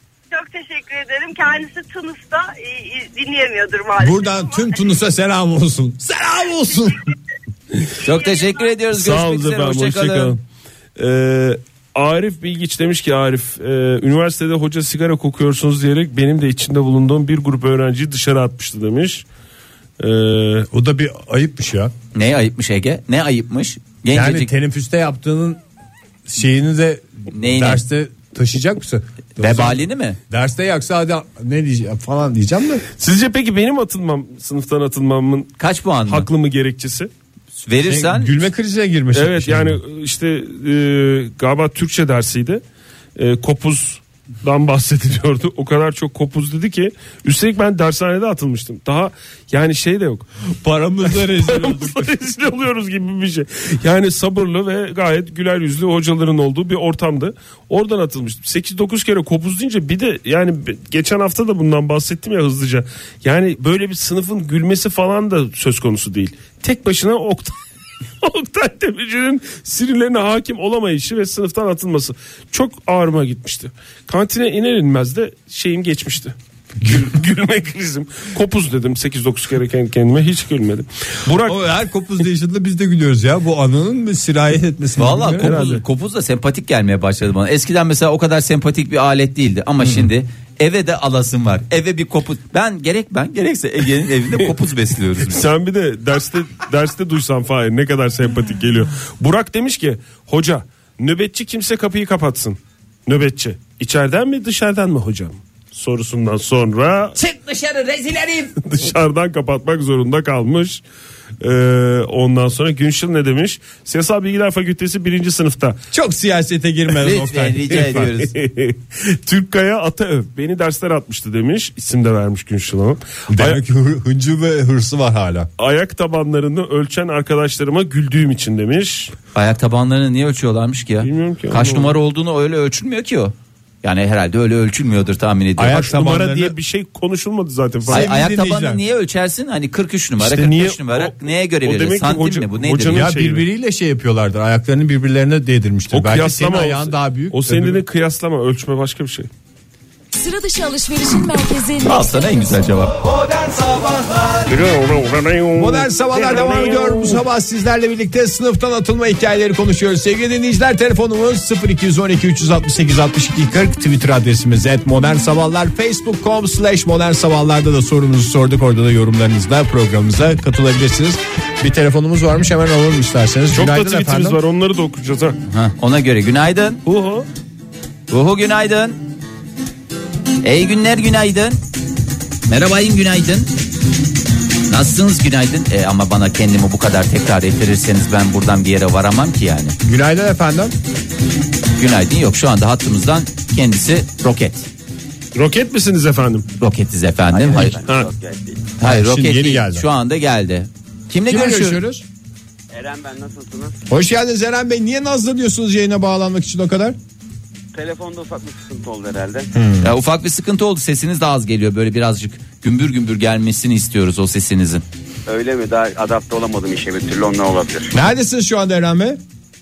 Çok teşekkür ederim. Kendisi Tunus'ta e, e, dinleyemiyordur maalesef. Buradan ama- tüm Tunus'a selam olsun. Selam olsun. Çok teşekkür ediyoruz. Görüşmek Sağ olun üzere. efendim. Hoşçakalın. Hoşçakalın. Arif Bilgiç demiş ki Arif e, üniversitede hoca sigara kokuyorsunuz diyerek benim de içinde bulunduğum bir grup öğrenciyi dışarı atmıştı demiş. E, o da bir ayıpmış ya. Ne ayıpmış Ege? Ne ayıpmış? Yani Gencecik. teneffüste yaptığının şeyini de Neyini? derste taşıyacak mısın? Vebalini mi? Derste yaksa hadi ne diyeceğim falan diyeceğim de. sizce peki benim atılmam sınıftan atılmamın Kaç puan mı? haklı mı gerekçesi? Verirsen Gülme krizine girmiş. Evet yani işte e, galiba Türkçe dersiydi. E, kopuzdan bahsediliyordu. O kadar çok kopuz dedi ki üstelik ben dershanede atılmıştım. Daha yani şey de yok. paramızla rezil Paramızla rezil oluyoruz gibi bir şey. Yani sabırlı ve gayet güler yüzlü hocaların olduğu bir ortamdı. Oradan atılmıştım. 8-9 kere kopuz deyince bir de yani be- geçen hafta da bundan bahsettim ya hızlıca. Yani böyle bir sınıfın gülmesi falan da söz konusu değil. Tek başına Oktay, Oktay Demirci'nin sinirlerine hakim olamayışı ve sınıftan atılması çok ağrıma gitmişti. Kantine iner inmez de şeyim geçmişti. Gül- gülme krizim. Kopuz dedim 8-9 kere kendi kendime hiç gülmedim. Burak O her kopuz değişinde biz de gülüyoruz ya. Bu anının bir sirayet etmesi. Valla Bilmiyorum. kopuz, kopuz da sempatik gelmeye başladı bana. Eskiden mesela o kadar sempatik bir alet değildi ama şimdi eve de alasım var. Eve bir kopuz. Ben gerek ben gerekse Ege'nin evinde kopuz besliyoruz. biz. Sen bir de derste derste duysan Fahir ne kadar sempatik geliyor. Burak demiş ki hoca nöbetçi kimse kapıyı kapatsın. Nöbetçi içeriden mi dışarıdan mı hocam? Sorusundan sonra Çık dışarı rezil herif. dışarıdan kapatmak zorunda kalmış. Ee, ondan sonra Günşil ne demiş? Siyasal Bilgiler Fakültesi birinci sınıfta. Çok siyasete girmeden Lütfen rica ediyoruz. Türkkaya Ataöv beni dersler atmıştı demiş. İsim de vermiş Günşil Hanım. Ay- Demek ki hır- hıncı ve hırsı var hala. ayak tabanlarını ölçen arkadaşlarıma güldüğüm için demiş. Ayak tabanlarını niye ölçüyorlarmış ki ya? Bilmiyorum ki. Kaç Ama- numara olduğunu öyle ölçülmüyor ki o. Yani herhalde öyle ölçülmüyordur tahmin ediyorum. Ayak Ayak, Kaç tabanlarını- numara diye bir şey konuşulmadı zaten. falan. Ay, ayak dinleyiciler. tabanını niye ölçersin? Hani 43 numara, İşte 45 niye- numara o- neye göre o demek veriyor? ki Santim hoca- mi bu nedir? hocanın- Ya Şey gibi. birbiriyle şey yapıyorlardır. Ayaklarını birbirlerine değdirmiştir. o Belki senin kıyaslama ayağın o, daha büyük. O senin öbürü- de kıyaslama ölçme başka bir şey. Sıra dışı alışverişin merkezi. Al sana en güzel cevap. Modern Sabahlar devam ediyor. Bu sabah sizlerle birlikte sınıftan atılma hikayeleri konuşuyoruz. Sevgili dinleyiciler telefonumuz 0212 368 62 40 Twitter adresimiz et modern sabahlar facebook.com slash modern sabahlarda da sorunuzu sorduk. Orada da yorumlarınızla programımıza katılabilirsiniz. Bir telefonumuz varmış hemen alalım isterseniz. Çok da Günaydın tweetimiz efendim. var onları da okuyacağız ha. Ha, ona göre günaydın. Uhu. Uhu günaydın. Ey günler günaydın. Merhabayın günaydın. Nasılsınız günaydın? E, ama bana kendimi bu kadar tekrar ettirirseniz ben buradan bir yere varamam ki yani. Günaydın efendim. Günaydın yok şu anda hattımızdan kendisi roket. Roket misiniz efendim? Roketiz efendim. Hayır, hayır, Ha. Şimdi roket yeni değil. geldi. Şu anda geldi. Kimle, Kimle görüşüyoruz? görüşüyoruz? Eren ben nasılsınız? Hoş geldiniz Eren Bey. Niye nazlanıyorsunuz yayına bağlanmak için o kadar? Telefonda ufak bir sıkıntı oldu herhalde. Ya, ufak bir sıkıntı oldu. Sesiniz de az geliyor. Böyle birazcık gümbür gümbür gelmesini istiyoruz o sesinizin. Öyle mi? Daha adapte olamadım işe bir türlü ondan olabilir. Neredesiniz şu anda Eren Bey?